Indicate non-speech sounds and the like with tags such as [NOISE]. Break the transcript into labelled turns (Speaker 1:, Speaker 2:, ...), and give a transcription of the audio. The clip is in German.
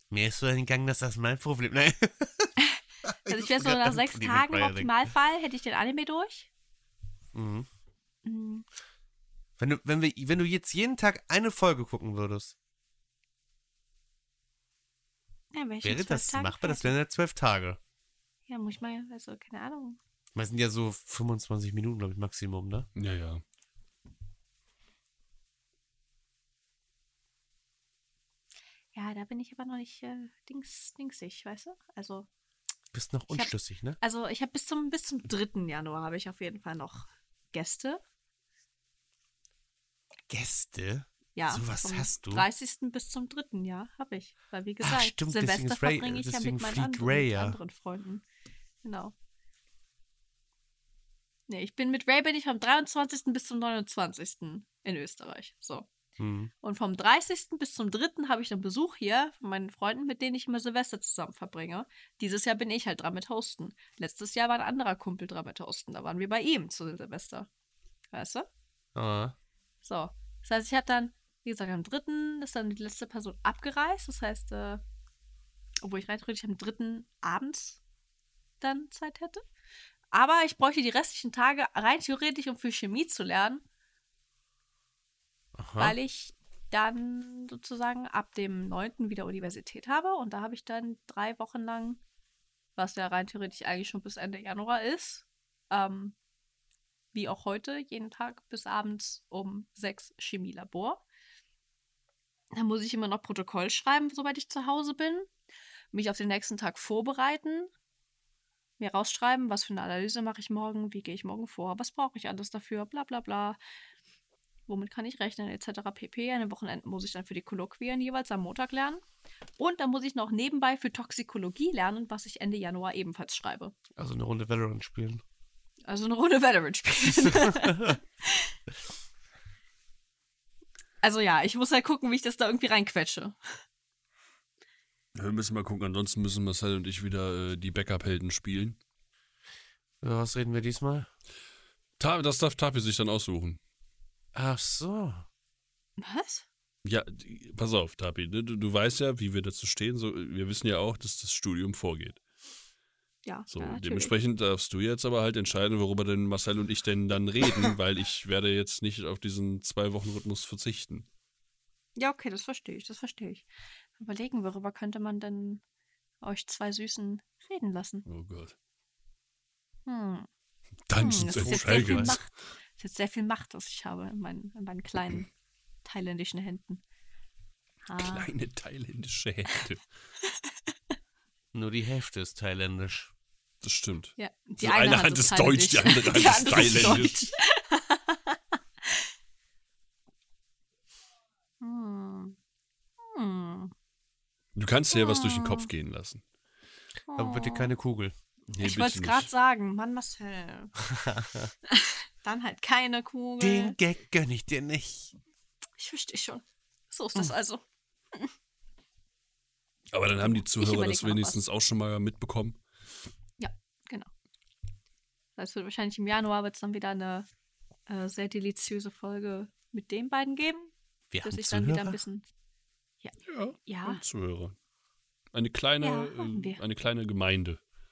Speaker 1: Mir ist so entgangen, dass das mein Problem ne? ist.
Speaker 2: Also ich wäre so nach sechs Tagen im Optimalfall, hätte ich den Anime durch.
Speaker 1: [LAUGHS] Mhm.
Speaker 2: Mm,
Speaker 1: Wenn du, wenn, wir, wenn du jetzt jeden Tag eine Folge gucken würdest,
Speaker 2: Ja, wenn ich in
Speaker 1: wäre
Speaker 2: zwölf
Speaker 1: das
Speaker 2: Tagen
Speaker 1: machbar? Das
Speaker 2: fertig-
Speaker 1: wären ja zwölf Tage.
Speaker 2: Ja, muss ich mal, also keine Ahnung.
Speaker 1: Ich meine, es sind ja so 25 Minuten, glaube ich, Maximum, ne?
Speaker 3: Ja, ja.
Speaker 2: Ja, da bin ich aber noch nicht äh, dings, dingsig, weißt du? Also,
Speaker 1: Bist noch
Speaker 2: Ich hab-
Speaker 1: unschlüssig, ne?
Speaker 2: also ich habe bis zum, bis zum 3. Januar habe ich auf jeden Fall noch Gäste.
Speaker 1: Gäste?
Speaker 2: Ja,
Speaker 1: So was
Speaker 2: vom
Speaker 1: hast du?
Speaker 2: 30. bis zum 3. Jahr habe ich. Weil, wie gesagt,
Speaker 1: stimmt, deswegen
Speaker 2: Silvester
Speaker 1: ist Ray-
Speaker 2: verbringe ich ja
Speaker 1: deswegen
Speaker 2: mit meinen
Speaker 1: fliegt
Speaker 2: anderen,
Speaker 1: Ray,
Speaker 2: mit
Speaker 1: ja.
Speaker 2: anderen Freunden. Genau. Nee, ich bin mit Ray bin ich vom 23. bis zum 29. in Österreich. So.
Speaker 1: Hm.
Speaker 2: Und vom 30. bis zum 3. habe ich einen Besuch hier von meinen Freunden, mit denen ich immer Silvester zusammen verbringe. Dieses Jahr bin ich halt dran mit Hosten. Letztes Jahr war ein anderer Kumpel dran mit Hosten. Da waren wir bei ihm zu Silvester. Weißt du?
Speaker 1: Ah.
Speaker 2: So. Das heißt, ich habe dann, wie gesagt, am 3. ist dann die letzte Person abgereist. Das heißt, äh, obwohl ich rein theoretisch am 3. abends dann Zeit hätte. Aber ich bräuchte die restlichen Tage rein theoretisch, um für Chemie zu lernen,
Speaker 1: Aha.
Speaker 2: weil ich dann sozusagen ab dem 9. wieder Universität habe. Und da habe ich dann drei Wochen lang, was ja rein theoretisch eigentlich schon bis Ende Januar ist, ähm, wie auch heute, jeden Tag bis abends um sechs Chemielabor. Da muss ich immer noch Protokoll schreiben, sobald ich zu Hause bin, mich auf den nächsten Tag vorbereiten, mir rausschreiben, was für eine Analyse mache ich morgen, wie gehe ich morgen vor, was brauche ich alles dafür, bla bla bla, womit kann ich rechnen, etc. pp. An den Wochenenden muss ich dann für die Kolloquien jeweils am Montag lernen. Und dann muss ich noch nebenbei für Toxikologie lernen, was ich Ende Januar ebenfalls schreibe.
Speaker 1: Also eine Runde Valorant spielen.
Speaker 2: Also eine Runde [LAUGHS] Valorant spielen. [LAUGHS] also ja, ich muss halt gucken, wie ich das da irgendwie reinquetsche.
Speaker 3: Wir müssen mal gucken, ansonsten müssen Marcel und ich wieder äh, die Backup-Helden spielen.
Speaker 1: Über was reden wir diesmal?
Speaker 3: Ta das darf Tapi sich dann aussuchen.
Speaker 1: Ach so.
Speaker 2: Was?
Speaker 3: Ja, die- pass auf, Tapi, ne, du, du weißt ja, wie wir dazu stehen. So, wir wissen ja auch, dass das Studium vorgeht.
Speaker 2: Ja.
Speaker 3: So,
Speaker 2: ja, natürlich.
Speaker 3: dementsprechend darfst du jetzt aber halt entscheiden, worüber denn Marcel und ich denn
Speaker 2: [LAUGHS]
Speaker 3: dann reden, weil ich werde jetzt nicht auf diesen Zwei-Wochen-Rhythmus verzichten.
Speaker 2: Ja, okay, das verstehe ich, das verstehe ich. Überlegen, worüber könnte man denn euch zwei Süßen reden lassen?
Speaker 3: Oh Gott.
Speaker 2: Hm. Hm,
Speaker 3: Dungeons
Speaker 2: das ist
Speaker 3: and
Speaker 2: jetzt sehr viel
Speaker 3: Dragons.
Speaker 2: Macht. Das ist jetzt sehr viel Macht, was ich habe in meinen, in meinen kleinen thailändischen Händen. Ah,
Speaker 3: Kleine thailändische Hände.
Speaker 1: Nur die Hälfte ist thailändisch.
Speaker 3: Das stimmt.
Speaker 2: Ja, die
Speaker 3: So,
Speaker 2: eine, Hand, ist
Speaker 3: deutsch,
Speaker 2: [LAUGHS]
Speaker 3: die andere Hand ist thailändisch.
Speaker 2: deutsch. [LAUGHS] Hm. Hm.
Speaker 3: Du kannst dir ja was durch den Kopf gehen lassen.
Speaker 2: Oh.
Speaker 1: Aber bitte keine Kugel.
Speaker 2: ich
Speaker 3: Nee, bitte
Speaker 2: wollte es
Speaker 3: nicht.
Speaker 2: gerade sagen, Mann Marcel. Dann halt keine Kugel.
Speaker 1: Den Gag gönn ich dir nicht.
Speaker 2: Ich verstehe schon. So ist das also.
Speaker 3: Aber dann haben die Zuhörer
Speaker 2: überleg
Speaker 3: das
Speaker 2: mal noch
Speaker 3: wenigstens auch schon mal mitbekommen.
Speaker 2: Genau. Das wird wahrscheinlich im Januar wird es dann wieder eine äh, sehr deliziöse Folge mit den beiden geben,
Speaker 1: Wir
Speaker 2: dass
Speaker 1: haben
Speaker 2: ich dann wieder ein
Speaker 1: Zuhörer.
Speaker 2: bisschen.
Speaker 3: Ja.
Speaker 2: Ja,
Speaker 3: Und Zuhörer. Eine kleine,
Speaker 2: Ja, haben
Speaker 3: äh,
Speaker 2: wir.
Speaker 3: eine kleine Gemeinde.